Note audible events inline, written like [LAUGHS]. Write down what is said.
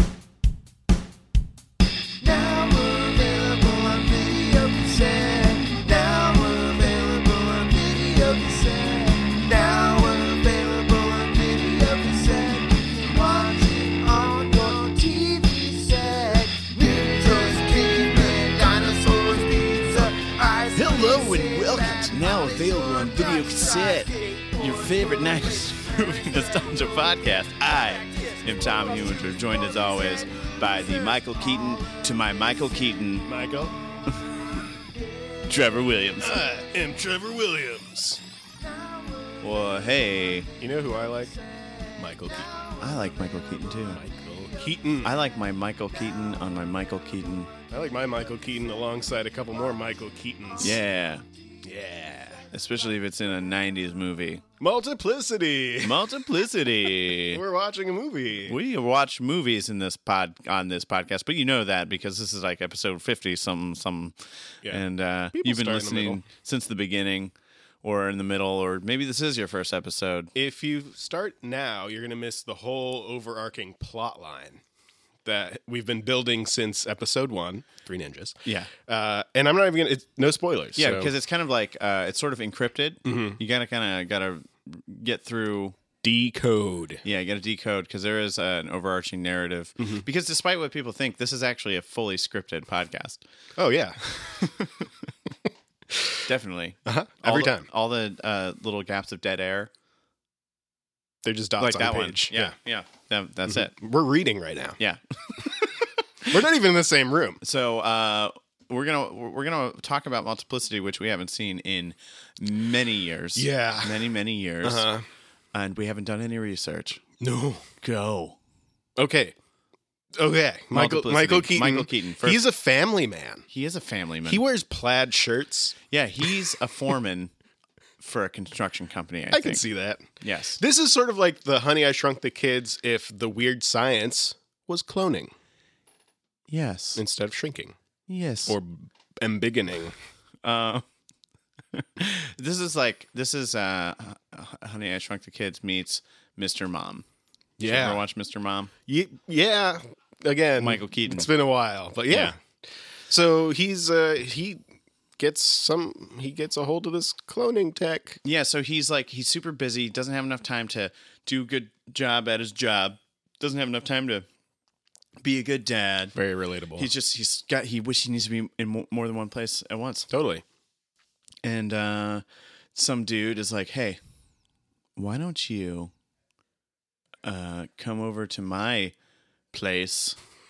Now we're available on video cassette. Now we're available on video cassette. Now we're available on video cassette. You can watch it on your TV set. Ninjas, cavemen, dinosaurs, pizza, ice cream, Hello and sit welcome back, to Now holidays, Available on Video lunch, Cassette, your favorite [LAUGHS] 90s movie nostalgia podcast. I am Tom Hewins. We're joined as always by the Michael Keaton to my Michael Keaton, Michael. Trevor Williams. I am Trevor Williams. Well, hey, You know who I like? Michael Keaton. I like Michael Keaton too. Michael Keaton. I like my Michael Keaton on my Michael Keaton. I like my Michael Keaton alongside a couple more Michael Keatons. Yeah, Yeah. especially if it's in a 90s movie. Multiplicity. [LAUGHS] Multiplicity. We're watching a movie. We watch movies in this pod on this podcast, but you know that because this is like episode fifty, some some, Yeah. and uh, People you've been start in the listening middle. since the beginning, or in the middle, or maybe this is your first episode. if you start now, you're going to miss the whole overarching plot line that we've been building since episode one, Three Ninjas. Yeah. Uh, and I'm not even going to, no spoilers. Yeah, so Mm-hmm. because it's kind of like uh, it's sort of encrypted. You gotta kind of gotta get through. decode. Yeah, you gotta decode because there is uh, an overarching narrative. Mm-hmm. Because despite what people think, this is actually a fully scripted podcast. Oh, yeah. [LAUGHS] Definitely, All Uh-huh. Every the- time. all the uh, little gaps of dead air, They're just like dots on that a one. page. Mm-hmm. Yeah, yeah, That- that's it. We're reading right now. Yeah. We're not even in the same room. So uh, we're gonna we're gonna talk about multiplicity, which we haven't seen in many years. Yeah. many many years, Uh-huh. and we haven't done any research. No. Go. Okay. Okay. Michael Multiplicity. Michael Keaton. Michael Keaton, first. He's a family man. He is a family man. He wears plaid shirts. yeah, he's a foreman for a construction company. I, I, can think. see that. Yes. This is sort of like the Honey I Shrunk the Kids if the weird science was cloning Yes. instead of shrinking Yes. or embiggening. Uh, [LAUGHS] this is like this is uh, H- Honey I Shrunk the Kids meets Mr. Mom. Did You ever watch Mr. Mom? Ye- yeah. Again, Michael Keaton. It's been a while, but yeah. Yeah. So he's uh he gets some he gets a hold of this cloning tech. Yeah, so he's like he's super busy, doesn't have enough time to do a good job at his job, doesn't have enough time to be a good dad. Very relatable. He's just he's got he wish he needs to be in mo- more than one place at once. totally. And uh some dude is like, "Hey, why don't you uh come over to my place